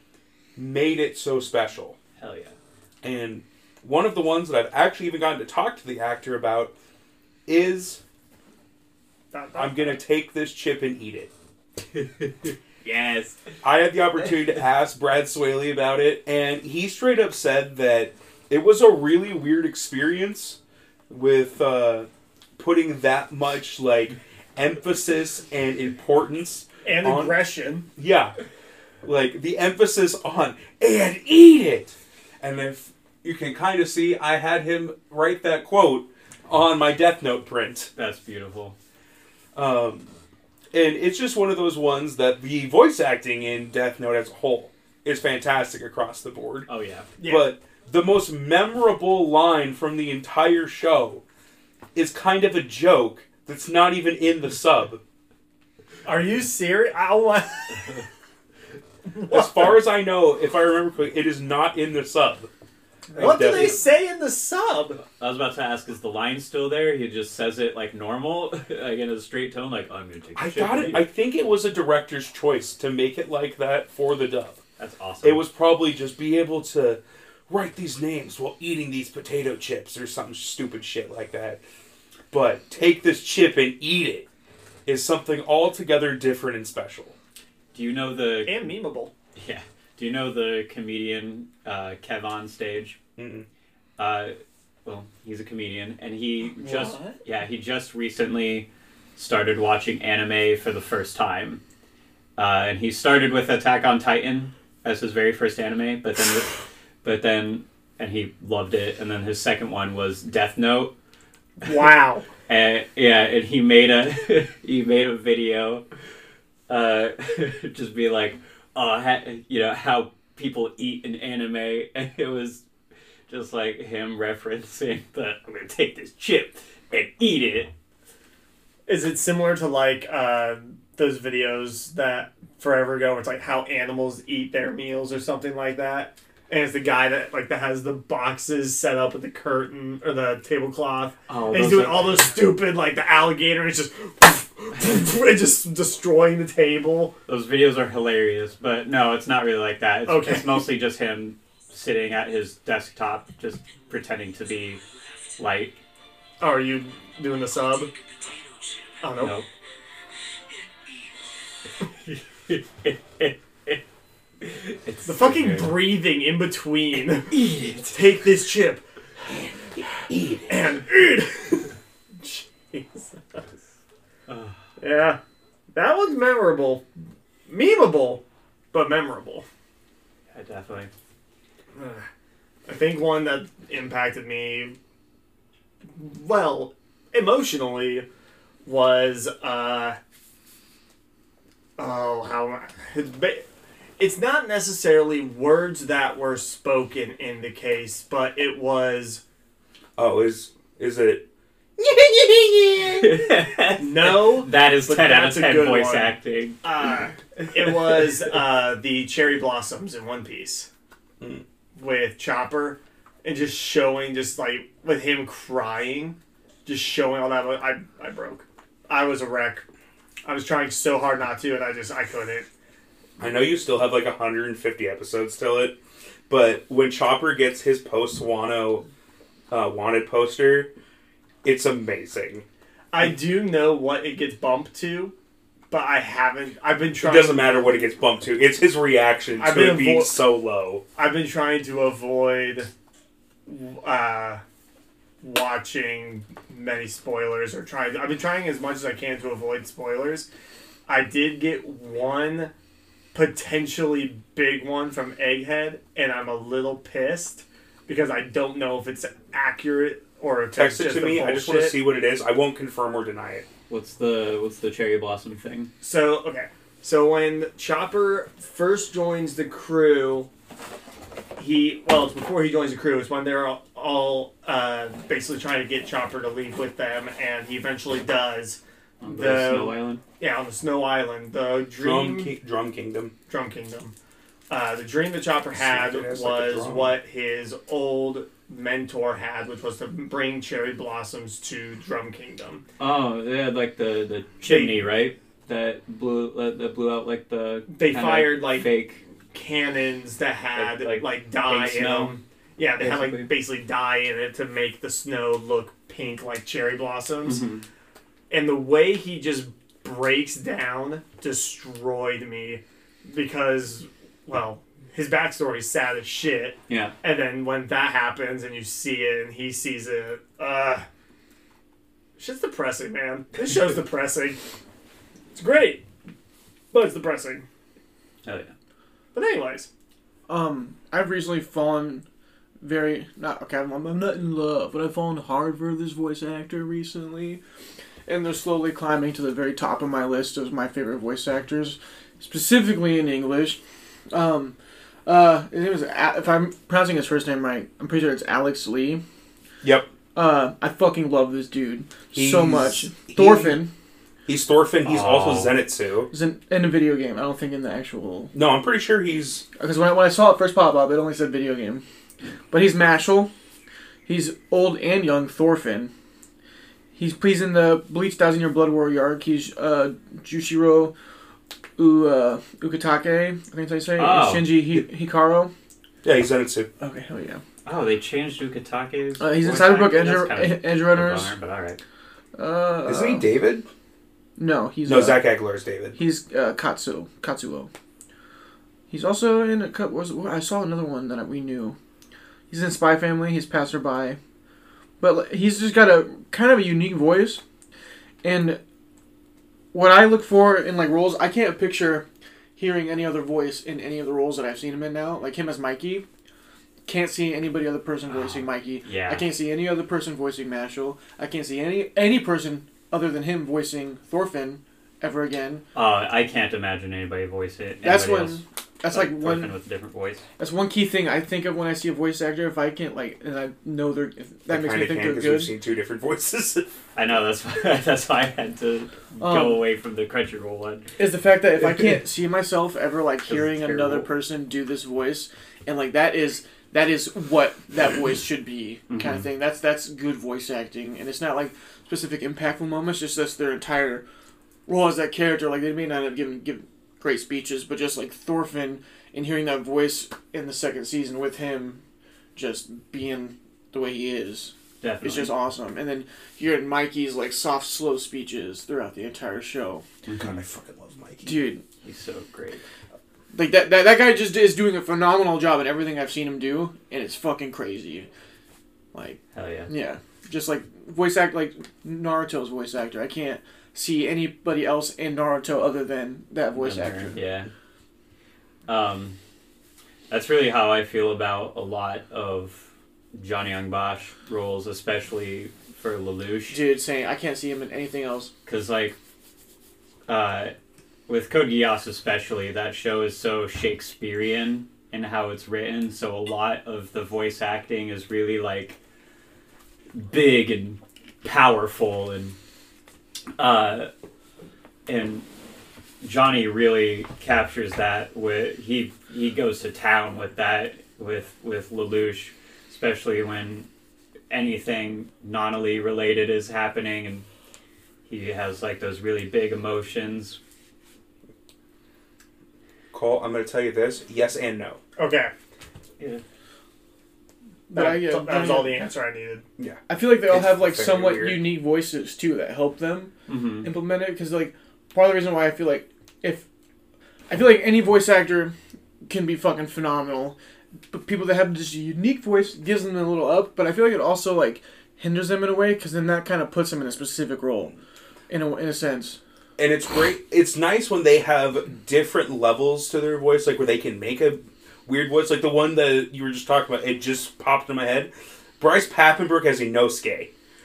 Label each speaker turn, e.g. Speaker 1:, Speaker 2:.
Speaker 1: made it so special.
Speaker 2: Hell yeah.
Speaker 1: And one of the ones that I've actually even gotten to talk to the actor about is
Speaker 3: Dot, dot.
Speaker 1: I'm gonna take this chip and eat it.
Speaker 2: Yes.
Speaker 1: I had the opportunity to ask Brad Swaley about it, and he straight up said that it was a really weird experience with uh, putting that much like emphasis and importance
Speaker 3: and
Speaker 1: on-
Speaker 3: aggression.
Speaker 1: yeah, like the emphasis on and eat it, and if you can kind of see, I had him write that quote on my Death Note print.
Speaker 2: That's beautiful.
Speaker 1: Um, and it's just one of those ones that the voice acting in Death Note as a whole is fantastic across the board.
Speaker 2: Oh yeah.
Speaker 3: Yeah.
Speaker 1: But the most memorable line from the entire show is kind of a joke that's not even in the sub.
Speaker 3: Are you serious? I want.
Speaker 1: As far as I know, if I remember correctly, it is not in the sub.
Speaker 3: What do they
Speaker 1: Definitely.
Speaker 3: say in the sub?
Speaker 2: I was about to ask, is the line still there? He just says it like normal, like in a straight tone, like I'm gonna take.
Speaker 1: I
Speaker 2: shit
Speaker 1: got it. I think it was a director's choice to make it like that for the dub.
Speaker 2: That's awesome.
Speaker 1: It was probably just be able to write these names while eating these potato chips or some stupid shit like that. But take this chip and eat it is something altogether different and special.
Speaker 2: Do you know the
Speaker 3: And memeable.
Speaker 2: Yeah. Do you know the comedian uh, Kev on stage?
Speaker 1: Mm-mm.
Speaker 2: Uh, well, he's a comedian, and he just
Speaker 3: What?
Speaker 2: yeah he just recently started watching anime for the first time, uh, and he started with Attack on Titan as his very first anime, but then but then and he loved it, and then his second one was Death Note,
Speaker 3: Wow.
Speaker 2: and yeah, and he made a he made a video, uh, just be like, oh, ha- you know how people eat in anime, and it was just like him referencing the I'm gonna take this chip and eat it.
Speaker 3: Is it similar to like uh, those videos that forever ago? Where it's like how animals eat their meals or something like that. And it's the guy that like that has the boxes set up with the curtain or the tablecloth.
Speaker 2: Oh,
Speaker 3: and he's
Speaker 2: those
Speaker 3: doing
Speaker 2: are-
Speaker 3: all those stupid like the alligator is just and just destroying the table.
Speaker 2: Those videos are hilarious, but no, it's not really like that. It's,
Speaker 3: Okay.
Speaker 2: it's mostly just him sitting at his desktop, just pretending to be light.
Speaker 3: Oh, are you doing the sub? Oh no.
Speaker 2: No. it's
Speaker 3: The fucking breathing in between.
Speaker 2: eat it.
Speaker 3: Take this chip. And eat. Jesus. Yeah. That one's memorable. Memeable, but memorable.
Speaker 2: Yeah, definitely.
Speaker 3: I think one that impacted me, well, emotionally, was uh, oh how am I- it's ba- it's not necessarily words that were spoken in the case, but it was
Speaker 1: Oh, is is it?
Speaker 3: no.
Speaker 2: That is
Speaker 3: But
Speaker 2: ten out of
Speaker 3: that's a
Speaker 2: ten
Speaker 3: good
Speaker 2: voice
Speaker 3: one.
Speaker 2: acting.
Speaker 3: Uh, it was uh, the cherry blossoms in One Piece with Chopper and just showing, just like with him crying, just showing all that. I, I broke. I was a wreck. I was trying so hard not to, and I just I couldn't.
Speaker 1: I know you still have like 150 episodes till it, but when Chopper gets his post Wano uh, wanted poster, it's amazing.
Speaker 3: I do know what it gets bumped to, but I haven't. I've been
Speaker 1: It
Speaker 3: trying.
Speaker 1: doesn't matter what it gets bumped to. It's his reaction
Speaker 3: I've
Speaker 1: to
Speaker 3: been
Speaker 1: it being
Speaker 3: avo-
Speaker 1: so low.
Speaker 3: I've been trying to avoid uh, watching many spoilers or trying. I've been trying as much as I can to avoid spoilers. I did get one potentially big one from Egghead, and I'm a little pissed because I don't know if it's accurate or if
Speaker 1: Text it
Speaker 3: it's just
Speaker 1: to
Speaker 3: a
Speaker 1: me. I just want to
Speaker 3: bullshit.
Speaker 1: see what it is. I won't confirm or deny it.
Speaker 2: What's the what's the cherry blossom thing?
Speaker 3: So okay, so when Chopper first joins the crew, he well, it's before he joins the crew. It's when they're all, all uh, basically trying to get Chopper to leave with them, and he eventually does.
Speaker 2: On the,
Speaker 3: The-
Speaker 2: Snow Island.
Speaker 3: Yeah, on the Snow Island, the dream
Speaker 1: Drum, Ki- Drum Kingdom.
Speaker 3: Drum Kingdom. Uh, the dream that Chopper had
Speaker 1: See, it has
Speaker 3: was
Speaker 1: like a drum.
Speaker 3: what his old mentor had, which was to bring cherry blossoms to Drum Kingdom.
Speaker 2: Oh, yeah, like the the chimney, right? That blew uh, that blew out like the
Speaker 3: They
Speaker 2: kinda
Speaker 3: fired, like,
Speaker 2: fake.
Speaker 3: cannons that had
Speaker 2: Like- like
Speaker 3: like, dye
Speaker 2: pink
Speaker 3: in
Speaker 2: snow,
Speaker 3: them. Yeah, they had
Speaker 2: basically.
Speaker 3: like basically dye in it to make the snow look pink like cherry blossoms.
Speaker 2: Mhm.
Speaker 3: And the way he just breaks down destroyed me because, well, his backstory is sad as shit.
Speaker 2: Yeah,
Speaker 3: And then when that happens and you see it and he sees it, uh, shit's depressing, man. This show's depressing. It's great, but it's depressing.
Speaker 2: hell Oh, yeah.
Speaker 3: But anyways,
Speaker 4: Um, I've recently fallen very not okay. I'm, I'm not in love, but I've fallen hard for this voice actor recently, and they're slowly climbing to the very top of my list of my favorite voice actors, specifically in English. Um, uh, his name is A- if I'm pronouncing his first name right, I'm pretty sure it's Alex Lee.
Speaker 1: Yep.
Speaker 4: Uh, I fucking love this dude so
Speaker 1: He's-
Speaker 4: much.
Speaker 1: he-
Speaker 4: Thorfinn
Speaker 1: He's Thorfinn. He's also
Speaker 2: Oh.
Speaker 1: Zenitsu.
Speaker 4: is in, in a video game. I don't think in the actual
Speaker 1: No, I'm pretty sure he's.
Speaker 4: Because when I, when I saw it first pop up, it only said video game. But he's Mashal. He's old and young Thorfinn. He's he's in the Bleach Thousand Year Blood War arc. He's uh, Jushiro U, uh, Ukitake, I think that's how you say it.
Speaker 2: Oh.
Speaker 4: Shinji Hi- Hikaro.
Speaker 1: Yeah, he's Zenitsu.
Speaker 4: Okay, hell yeah.
Speaker 2: Oh, they changed Ukitake's.
Speaker 4: Uh, he's in
Speaker 2: voice
Speaker 4: Cyberbrook
Speaker 2: actor?
Speaker 4: Edge,
Speaker 2: That's kinda
Speaker 4: Edge
Speaker 2: a
Speaker 4: Runners.
Speaker 2: bummer, But all right.
Speaker 4: Uh,
Speaker 1: Isn't he David?
Speaker 4: No, he's
Speaker 1: No,
Speaker 4: uh,
Speaker 1: Zach Aguilar is David.
Speaker 4: He's uh, Katsu Katsuo. He's also in a couple. Was, I saw another one that we knew. He's in Spy Family. He's passerby, but like, he's just got a kind of a unique voice, and what I look for in like roles, I can't picture hearing any other voice in any of the roles that I've seen him in now. Like him as Mikey, can't see anybody other person voicing Mikey.
Speaker 2: yeah.
Speaker 4: I can't see any other person voicing Mashal. I can't see any any person other than him voicing Thorfinn ever again.
Speaker 2: Uh, I can't imagine anybody voice it.
Speaker 4: That's
Speaker 2: anybody
Speaker 4: when.
Speaker 2: else, Oh,
Speaker 4: That's like,
Speaker 2: Thorfinn
Speaker 4: one.
Speaker 2: with a different voice.
Speaker 4: That's one key thing I think of when I see a voice actor. If I can't like, and I know they're, if that
Speaker 1: I
Speaker 4: makes me
Speaker 1: kinda
Speaker 4: think
Speaker 1: can,
Speaker 4: they're
Speaker 1: 'cause We've
Speaker 4: good.
Speaker 1: seen two different voices.
Speaker 2: I know that's why, that's why I had to
Speaker 4: Um,
Speaker 2: go away from the Crunchyroll one.
Speaker 4: Is the fact that if I can't see myself ever like hearing
Speaker 2: terrible.
Speaker 4: another person do this voice, and like that is that is what that voice should be,
Speaker 2: Mm-hmm.
Speaker 4: kind of thing. That's that's good voice acting, and it's not like specific impactful moments. Just that's their entire role as that character. Like they may not have given give great speeches, but just like Thorfinn and hearing that voice in the second season with him, just being the way he is.
Speaker 2: Definitely.
Speaker 4: It's just awesome. And then hearing Mikey's like soft, slow speeches throughout the entire show,
Speaker 1: God, I fucking love Mikey.
Speaker 4: dude.
Speaker 2: He's so great.
Speaker 4: Like that, that, that guy just is doing a phenomenal job in everything I've seen him do, and it's fucking crazy. Like,
Speaker 2: Hell yeah.
Speaker 4: yeah, just like voice act, like Naruto's voice actor. I can't see anybody else in Naruto other than that voice
Speaker 2: Remember,
Speaker 4: actor.
Speaker 2: Yeah. Um, that's really how I feel about a lot of Johnny Young Bosch roles, especially for Lelouch.
Speaker 4: Dude, saying I can't see him in anything else.
Speaker 2: because like uh, with Code Geass especially, that show is so Shakespearean in how it's written. So a lot of the voice acting is really like big and powerful, and uh, and Johnny really captures that. With he he goes to town with that with with Lelouch, especially when anything Nonnally related is happening and he has like those really big emotions.
Speaker 1: Cole, I'm going to tell you this yes and no.
Speaker 3: okay.
Speaker 4: But I, uh, yeah,
Speaker 3: that, was all the answer I needed.
Speaker 4: I feel like they all
Speaker 1: It's
Speaker 4: have like
Speaker 1: very
Speaker 4: somewhat
Speaker 1: weird.
Speaker 4: unique voices too that help them
Speaker 2: Mm-hmm.
Speaker 4: implement it. Because like part of the reason why I feel like if I feel like any voice actor can be fucking phenomenal, but people that have just a unique voice gives them a little up. But I feel like it also like hinders them in a way because then that kind of puts them in a specific role, in a in a sense.
Speaker 1: and it's great. It's nice when they have different levels to their voice, like where they can make a weird voice, like the one that you were just talking about. It just popped in my head. Bryce Pappenberg has a no skay